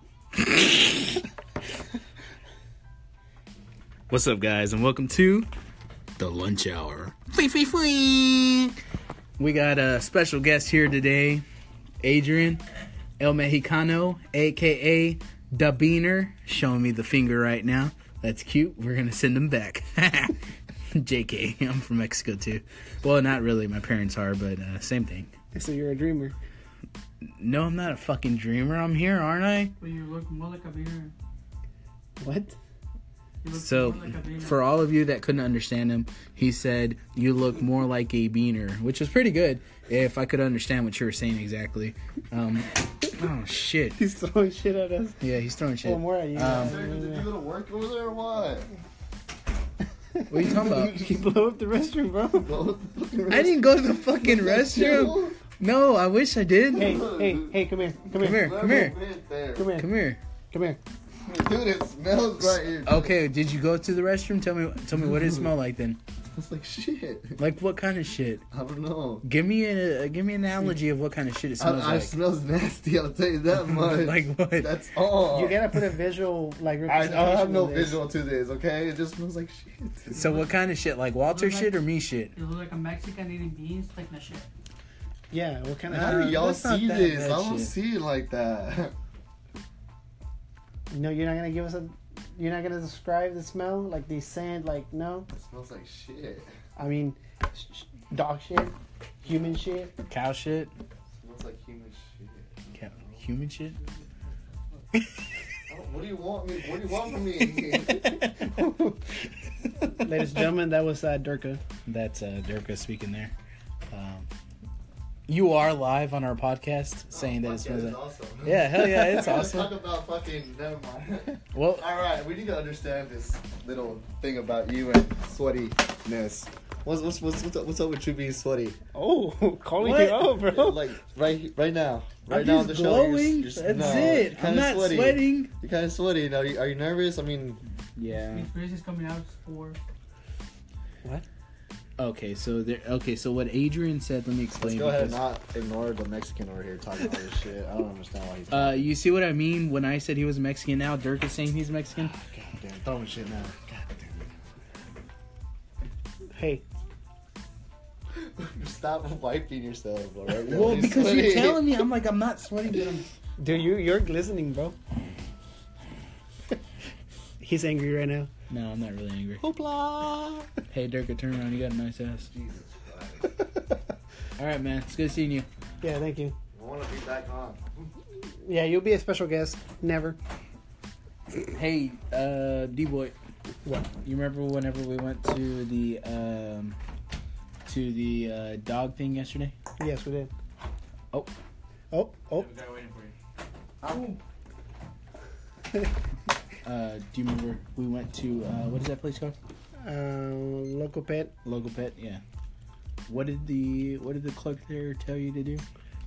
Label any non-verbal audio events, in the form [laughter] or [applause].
it. What's up, guys, and welcome to the lunch hour. Flee, flee, flee. We got a special guest here today, Adrian El Mexicano, aka Da Beaner, showing me the finger right now. That's cute. We're gonna send him back. [laughs] JK, I'm from Mexico too. Well, not really. My parents are, but uh, same thing. so you're a dreamer. No, I'm not a fucking dreamer. I'm here, aren't I? But you look more like a beer. What? You look So, more like a beer. for all of you that couldn't understand him, he said, You look more like a beaner, which is pretty good if I could understand what you were saying exactly. Um, oh, shit. [laughs] He's throwing shit at us. Yeah, he's throwing shit. Well, more at you. Um, Did you do the work over there or what? What are you talking about? you [laughs] blow up the restroom, bro. Blow the fucking I rest- didn't go to the fucking restroom. Level No, I wish I did. Hey, hey, hey, come here. Come, Come here, here. come here, bit there. Come here. come here. Come here. Dude, it smells right here. Okay, did you go to the restroom? Tell me, tell me what it smelled like then. It's like shit. Like what kind of shit? I don't know. Give me a, give me an analogy of what kind of shit it I, smells I like. smells nasty. I'll tell you that [laughs] much. like what? that's all. You gotta put a visual, [laughs] like, I, I representation have no of this. visual to this. Okay, it just smells like shit. So what kind of shit? Like Walter shit or me shit? You look like a Mexican eating beans, like the shit. Yeah, what kind of. How Uh, do y'all that's not see that this? bad I don't shit. see it like that. [laughs] No, you're not gonna give us a. You're not gonna describe the smell? Like the sand, like, no? It smells like shit. I mean, sh- sh- dog shit, human shit. Cow shit? It smells like human shit. Cow, human shit? Oh, What do you want me? What do you want from me? [laughs] [laughs] Ladies and gentlemen, that was uh, Durka. That's uh, Durka speaking there. Um, you are live on our podcast saying that it Fuck yeah, smells it's like. awesome. Yeah, hell yeah, it's We're gonna awesome. [laughs] Talk about fucking. Never [laughs] mind. Well, All right, we need to understand this little thing about you and sweatiness. What's what's what's what's up, what's up with you being sweaty? Oh, calling What? you out, Yeah, [laughs] bro. Like right right now, right I'm just now on the show. you're- glowing. you're s- That's no, you're it. kinda I'm not sweating. You're kind of sweaty. Now, you, are you nervous? I mean, Yeah. His face is coming out for Okay, so there. Okay, so what Adrian said. Let me let's explain. go ahead and because- not ignore the Mexican over here talking all this shit. I don't [laughs] understand why he's uh, you see what I mean when I said he was Mexican? Now Dirk is saying he's Mexican. damn, throwing shit now. Hey, [laughs] Stop wiping yourself, all right? Well, because you're telling me, I'm like, I'm not [laughs] sweating, but I'm. dude, you you're glistening, bro. [laughs] He's angry right now. No, I'm not really angry. Hoopla! Hey, Dirk, turn around. You got a nice ass. Jesus Christ. All right, man. It's good seeing you. Yeah, thank you. I want to be back on. Yeah, you'll be a special guest. Never. Hey, uh, D boy. What? You remember whenever we went to the um, to the uh, dog thing yesterday? Yes, we did. Oh. Oh, oh. guy waiting for you. Uh, do you remember we went to uh, what is that place called? Uh, local pet. Local Pet. Yeah. What did the what did the clerk there tell you to do?